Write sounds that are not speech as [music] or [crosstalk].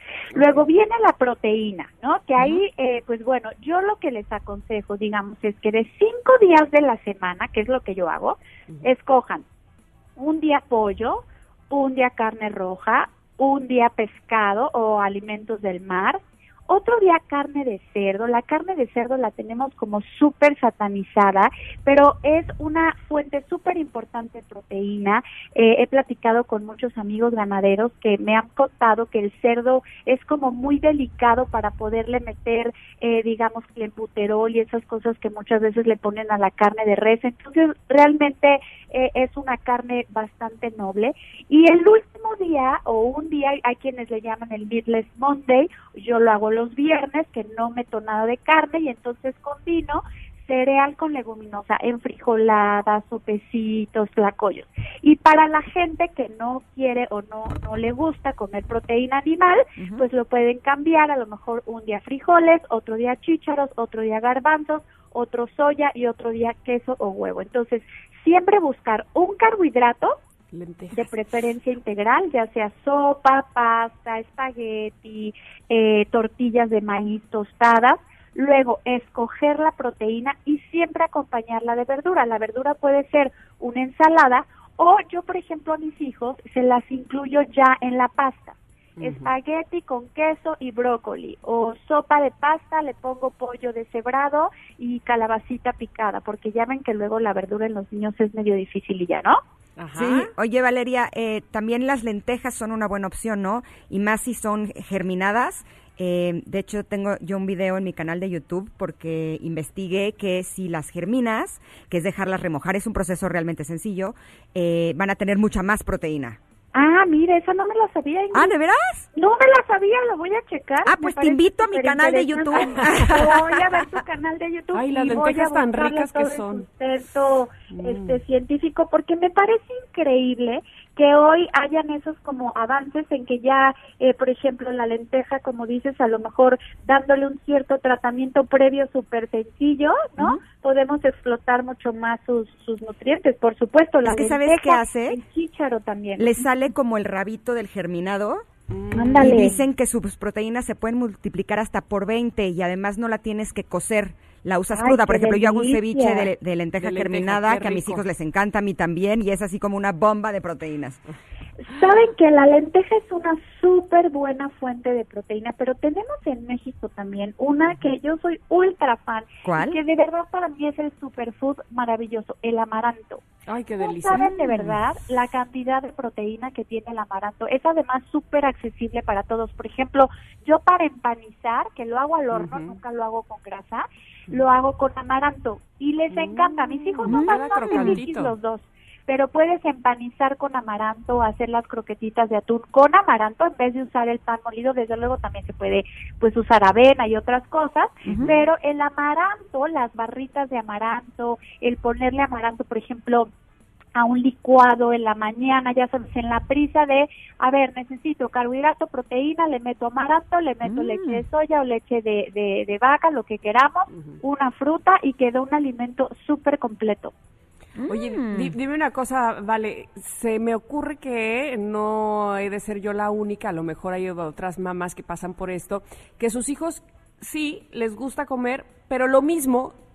Luego viene la proteína, ¿no? Que ahí, eh, pues bueno, yo lo que les aconsejo, digamos, es que de cinco días de la semana, que es lo que yo hago, escojan un día pollo, un día carne roja, un día pescado o alimentos del mar, otro día carne de cerdo. La carne de cerdo la tenemos como súper satanizada, pero es una fuente súper importante de proteína. Eh, he platicado con muchos amigos ganaderos que me han contado que el cerdo es como muy delicado para poderle meter, eh, digamos, clenbuterol y esas cosas que muchas veces le ponen a la carne de res. Entonces, realmente eh, es una carne bastante noble. Y el último día o un día, hay quienes le llaman el Meatless Monday, yo lo hago los viernes, que no meto nada de carne y entonces combino cereal con leguminosa, enfrijoladas, sopecitos, tlacoyos. Y para la gente que no quiere o no, no le gusta comer proteína animal, pues lo pueden cambiar, a lo mejor un día frijoles, otro día chícharos, otro día garbanzos, otro soya y otro día queso o huevo. Entonces, siempre buscar un carbohidrato Lentejas. de preferencia integral, ya sea sopa, pasta, espagueti, eh, tortillas de maíz tostadas. Luego, escoger la proteína y siempre acompañarla de verdura. La verdura puede ser una ensalada o yo, por ejemplo, a mis hijos se las incluyo ya en la pasta. espagueti con queso y brócoli o sopa de pasta, le pongo pollo deshebrado y calabacita picada, porque ya ven que luego la verdura en los niños es medio difícil y ya, ¿no? Ajá. Sí, oye Valeria, eh, también las lentejas son una buena opción, ¿no? Y más si son germinadas. Eh, de hecho, tengo yo un video en mi canal de YouTube porque investigué que si las germinas, que es dejarlas remojar, es un proceso realmente sencillo, eh, van a tener mucha más proteína. Ah, mire, esa no me la sabía. Ingrid. Ah, ¿de veras? No me la sabía, lo voy a checar. Ah, pues te invito a mi canal de superinteresante. [laughs] Voy a ver tu canal de YouTube Ay, las y voy a lentejas tan ricas que todo el son. sustento este, científico porque me parece increíble que hoy hayan esos como avances en que ya, eh, por ejemplo, la lenteja, como dices, a lo mejor dándole un cierto tratamiento previo súper sencillo, ¿no? Podemos explotar mucho más sus, sus nutrientes, por supuesto. La Es que ¿sabes qué hace? El chícharo también. Le sale como el rabito del germinado. Y dicen que sus proteínas se pueden multiplicar hasta por 20 y además no la tienes que cocer. La usas Ay, cruda. Por ejemplo, yo hago un ceviche de, de lenteja De germinada que a mis hijos les encanta, a mí también, y es así como una bomba de proteínas. Saben que la lenteja es una súper buena fuente de proteína, pero tenemos en México también una que yo soy ultra fan. ¿Cuál? que de verdad para mí es el superfood maravilloso, el amaranto. Ay, qué No delicia. saben de verdad la cantidad de proteína que tiene el amaranto. Es además súper accesible para todos. Por ejemplo, yo para empanizar, que lo hago al horno, nunca lo hago con grasa, lo hago con amaranto y les encanta. Mis hijos Mm, son frikis crocantito. los dos. Pero puedes empanizar con amaranto, hacer las croquetitas de atún con amaranto en vez de usar el pan molido. Desde luego también se puede pues usar avena y otras cosas, pero el amaranto, las barritas de amaranto, el ponerle amaranto, por ejemplo, a un licuado en la mañana, ya sabes, en la prisa de, a ver, necesito carbohidrato, proteína, le meto amaranto, le meto Mm. leche de soya o leche de, de, de vaca, lo que queramos, una fruta y queda un alimento súper completo. Oye, Mm. di- dime una cosa, vale, se me ocurre que no he de ser yo la única, a lo mejor hay otras mamás que pasan por esto, que sus hijos sí les gusta comer, pero lo mismo